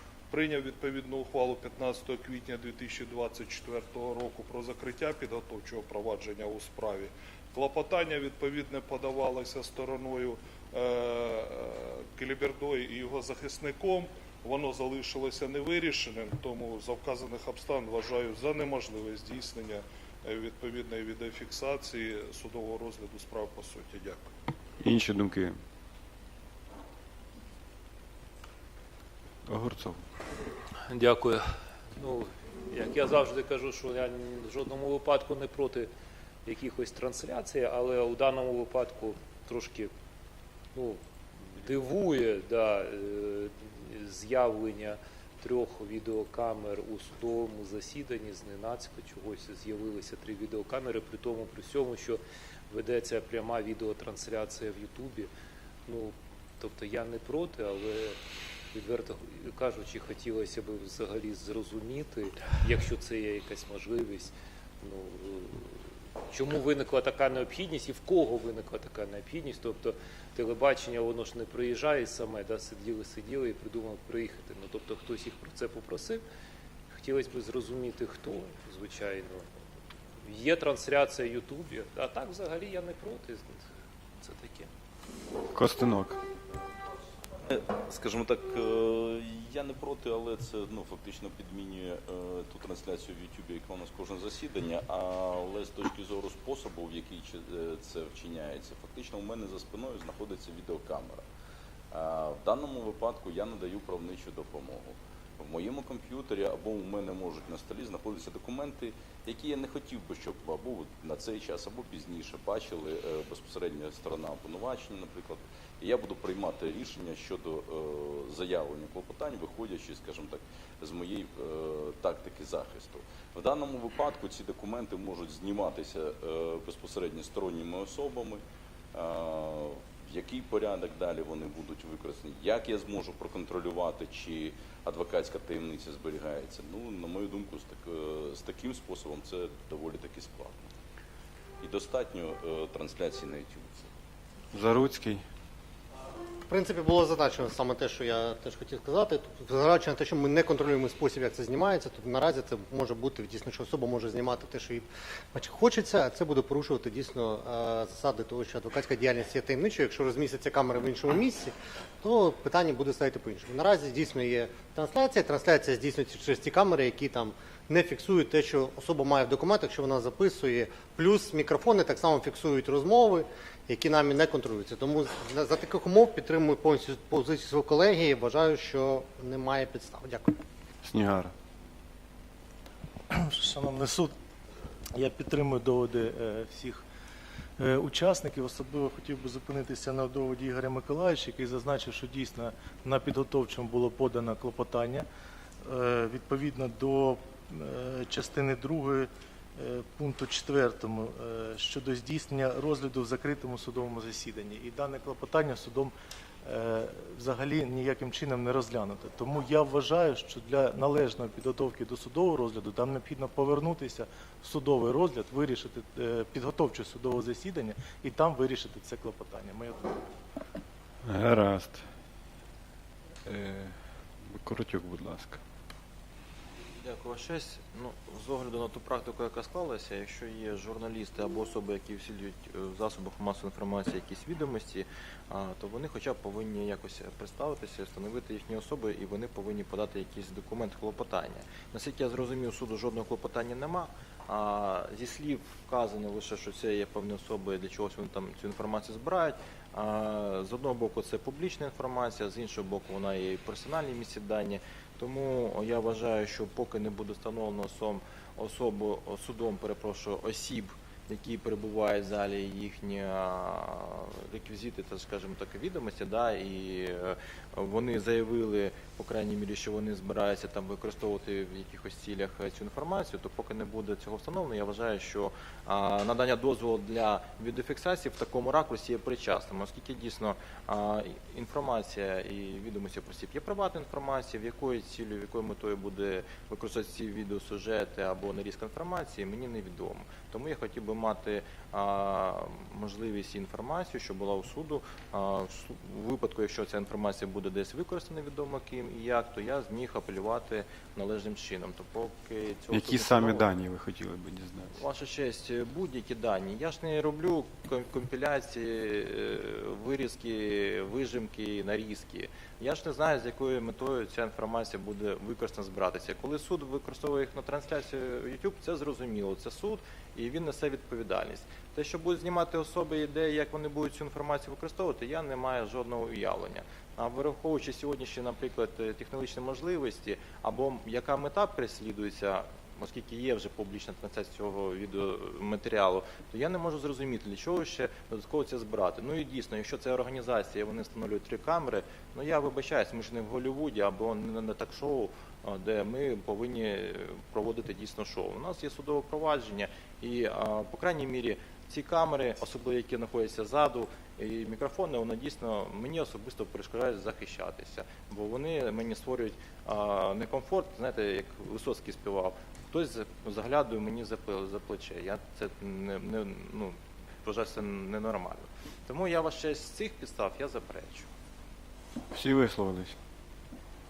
Прийняв відповідну ухвалу 15 квітня 2024 року про закриття підготовчого провадження у справі. Клопотання відповідне подавалося стороною е, е, Келібердой і його захисником. Воно залишилося невирішеним, тому за вказаних обставин вважаю за неможливе здійснення е, відповідної відеофіксації судового розгляду справ по суті. Дякую. Інші думки. Огурцов. Дякую. Ну, як я завжди кажу, що я в жодному випадку не проти якихось трансляцій, але у даному випадку трошки ну, дивує да, е, з'явлення трьох відеокамер у судовому засіданні зненацька чогось з'явилися три відеокамери, при тому при всьому, що ведеться пряма відеотрансляція в Ютубі. Ну, тобто я не проти, але відверто кажучи, хотілося б взагалі зрозуміти, якщо це є якась можливість, ну чому виникла така необхідність і в кого виникла така необхідність. Тобто телебачення воно ж не приїжджає саме, да, сиділи, сиділи і придумали приїхати. Ну тобто хтось їх про це попросив. Хотілося б зрозуміти, хто, звичайно. Є трансляція Ютубі, а так взагалі я не проти. Це таке. Костенок. Скажімо так, е, я не проти, але це ну фактично підмінює е, ту трансляцію в Ютубі, яка у нас кожне засідання. Але з точки зору способу, в який е, це вчиняється, фактично у мене за спиною знаходиться відеокамера. В даному випадку я надаю правничу допомогу. В моєму комп'ютері або у мене можуть на столі знаходитися документи, які я не хотів би, щоб або на цей час, або пізніше бачили е, безпосередньо сторона обвинувачення, наприклад. І я буду приймати рішення щодо е, заявлення клопотань, виходячи, скажімо так, з моєї е, тактики захисту. В даному випадку ці документи можуть зніматися безпосередньо сторонніми особами. Який порядок далі вони будуть використані? Як я зможу проконтролювати, чи адвокатська таємниця зберігається? Ну, на мою думку, з, так, е, з таким способом це доволі таки складно. І достатньо е, трансляції на YouTube. Заруцький. Принципі, було зазначено саме те, що я теж хотів сказати. Тобто, зважаючи те, що ми не контролюємо спосіб, як це знімається, то наразі це може бути дійсно, що особа може знімати те, що їй хочеться, а це буде порушувати дійсно е, засади того, що адвокатська діяльність є таємничою. Якщо розмістяться камери в іншому місці, то питання буде ставити по-іншому. Наразі дійсно є трансляція. Трансляція здійснюється через ті камери, які там не фіксують те, що особа має в документах, що вона записує. Плюс мікрофони так само фіксують розмови, які нами не контролюються. Тому за, таких умов підтримую повністю позицію свого колеги і вважаю, що немає підстав. Дякую. Снігар. Шановний суд, я підтримую доводи е, всіх е, учасників. Особливо хотів би зупинитися на доводі Ігоря Миколаївича, який зазначив, що дійсно на підготовчому було подано клопотання е, відповідно до частини 2 пункту 4 щодо здійснення розгляду в закритому судовому засіданні. І дане клопотання судом е, взагалі ніяким чином не розглянуто. Тому я вважаю, що для належної підготовки до судового розгляду там необхідно повернутися в судовий розгляд, вирішити е, підготовче судове засідання і там вирішити це клопотання. Моя думка. Гаразд. Е, Коротюк, будь ласка. Дякую, честь. Ну, з огляду на ту практику, яка склалася, якщо є журналісти або особи, які висвітлюють е, в засобах масової інформації якісь відомості, то вони хоча б повинні якось представитися, встановити їхні особи, і вони повинні подати якийсь документ клопотання. Наскільки я зрозумів, суду жодного клопотання нема. А зі слів вказано лише, що це є певні особи, для чогось вони там цю інформацію збирають. З одного боку, це публічна інформація, з іншого боку, вона є і персональні місці дані. Тому я вважаю, що поки не буде встановлено осом, особу судом, перепрошую, осіб, які перебувають в залі, їхні реквізити, та скажімо так, відомості, да, і е, вони заявили, по крайній мірі, що вони збираються там використовувати в якихось цілях е, цю інформацію, то поки не буде цього встановлено, я вважаю, що надання дозволу для відеофіксації в такому ракурсі є причасним, оскільки дійсно інформація і відомості про осіб є приватна інформація, в якої цілі, в якою метою буде використовувати ці відеосюжети або нарізка інформації, мені невідомо. Тому я хотів би мати можливість і інформацію, що була у суду. А, в су- у випадку, якщо ця інформація буде десь використана відомо ким і як, то я зміг апелювати належним чином. То поки цього Які встановлено. дані ви хотіли б дізнатися? Ваша честь, будь-які дані. Я ж не роблю компіляції, е, вирізки, вижимки, нарізки. Я ж не знаю, з якою метою ця інформація буде використана збиратися. Коли суд використовує їх на трансляцію YouTube, це зрозуміло. Це суд і він несе відповідальність. Те, що будуть знімати особи і де, як вони будуть цю інформацію використовувати, я не маю жодного уявлення. А враховуючи сьогоднішні, наприклад, е, технологічні можливості або яка мета переслідується оскільки є вже публічна трансляція цього відеоматеріалу, то я не можу зрозуміти, для чого ще додатково це збирати. Ну і дійсно, якщо це організація, вони встановлюють три камери, ну я вибачаюсь, ми ж не в Голлівуді або не на так-шоу, де ми повинні проводити дійсно шоу. У нас є судове провадження, і по крайній мірі ці камери, особливо які знаходяться ззаду, і мікрофони, вони дійсно мені особисто перешкоджають захищатися, бо вони мені створюють некомфорт, знаєте, як Висоцький співав. Хтось за- заглядує мені за, плече. Я це не, не ну, вважаю ненормально. Тому я вас ще з цих підстав я заперечу. Всі висловились?